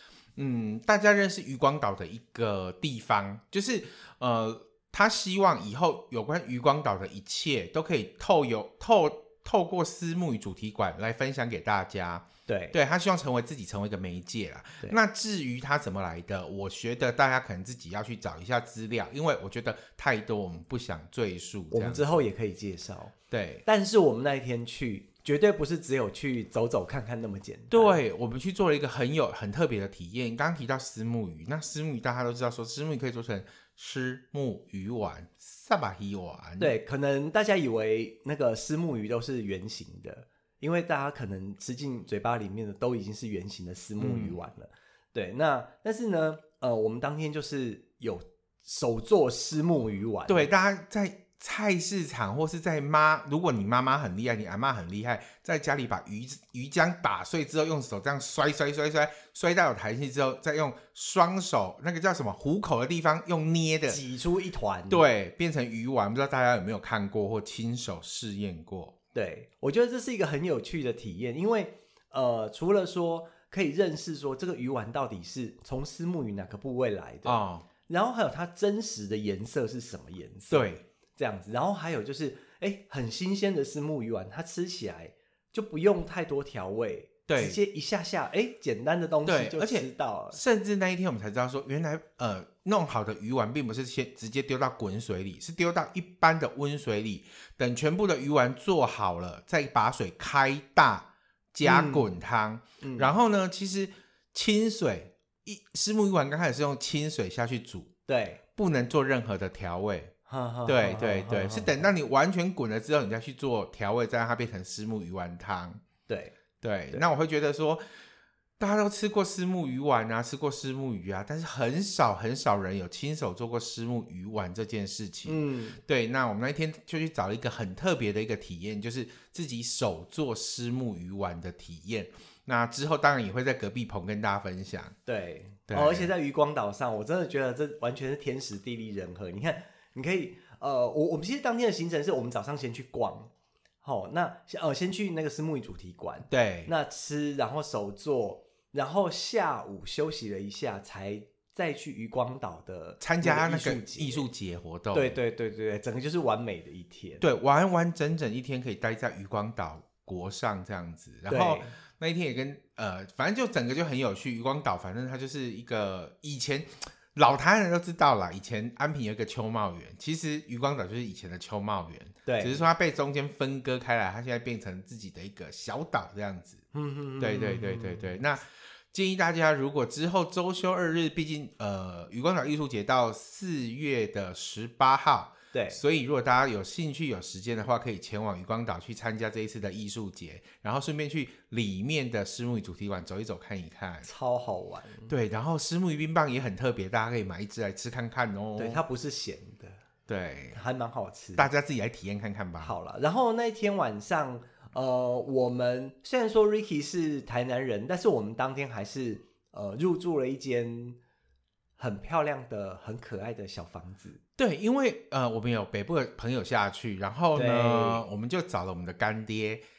嗯大家认识渔光岛的一个地方，就是呃，他希望以后有关渔光岛的一切都可以透有透透过私募与主题馆来分享给大家。对对他希望成为自己成为一个媒介啦对。那至于他怎么来的，我觉得大家可能自己要去找一下资料，因为我觉得太多我们不想赘述。我这们样之后也可以介绍，对但是我们那一天去，绝对不是只有去走走看看那么简单。对，我们去做了一个很有很特别的体验。刚刚提到石目鱼，那石目鱼大家都知道说，石目鱼可以做成石目鱼丸、萨巴鱼丸。对，可能大家以为那个丝木鱼都是圆形的，因为大家可能吃进嘴巴里面的都已经是圆形的丝木鱼嗯丸了。对，那但是呢，呃，我们当天就是有手做丝木鱼丸，对，大家在菜市场或是在妈，如果你妈妈很厉害，你阿妈很厉害，在家里把鱼鱼浆打碎之后，用手这样摔摔摔摔摔到有弹性之后，再用双手那个叫什么虎口的地方用捏的，挤出一团。对，变成鱼丸。不知道大家有没有看过或亲手试验过？对，我觉得这是一个很有趣的体验，因为呃，除了说可以认识说这个鱼丸到底是从丝木鱼哪个部位来的，哦，然后还有它真实的颜色是什么颜色，对。这样子，然后还有就是，哎，很新鲜的丝木鱼丸，它吃起来就不用太多调味，对直接一下下，哎，简单的东西对就而且吃到了，甚至那一天我们才知道说，原来呃弄好的鱼丸并不是先直接丢到滚水里，是丢到一般的温水里，等全部的鱼丸做好了，再把水开大加滚汤。嗯然后呢，其实清水一石目鱼丸刚开始是用清水下去煮，对， 不能做任何的调味。哈哈对哈对哈对，哈是哈等到你完全滚了之后，你再去做调味，再让它变成石目鱼丸汤。对对，对那我会觉得说，大家都吃过虱目鱼丸啊，吃过虱目鱼啊，但是很少很少人有亲手做过虱目鱼丸这件事情。嗯，对，那我们那一天就去找了一个很特别的一个体验，就是自己手做虱目鱼丸的体验。那之后当然也会在隔壁棚跟大家分享。对，对哦而且在渔光岛上，我真的觉得这完全是天时地利人和。你看，你可以，呃，我我们其实当天的行程是我们早上先去逛，好、那呃先去那个私木鱼主题馆，对，那吃，然后手做，然后下午休息了一下，才再去渔光岛的参加那个个节艺术。节活动，对对对对对，整个就是完美的一天。对，完完整整一天可以待在渔光岛国上这样子，然后对那一天也跟呃，反正就整个就很有趣。渔光岛，反正它就是一个以前老台湾人都知道啦，以前安平有一个秋茂园，其实渔光岛就是以前的秋茂园，对，只是说它被中间分割开来，它现在变成自己的一个小岛这样子。嗯，嗯嗯对对对对对，那。建议大家，如果之后周休二日，毕竟呃，渔光岛艺术节到四月的十八号，对所以如果大家有兴趣、有时间的话，可以前往渔光岛去参加这一次的艺术节，然后顺便去里面的石目鱼主题馆走一走、看一看。超好玩。对，然后石目鱼冰棒也很特别，大家可以买一只来吃看看哦。对，它不是咸的，对还蛮好吃的。大家自己来体验看看吧。，好了，然后那一天晚上，呃，我们虽然说 Ricky 是台南人，但是我们当天还是呃入住了一间很漂亮的、很可爱的小房 子。对，因为呃，我们有北部的朋友下去，然后呢，我们就找了我们的干爹，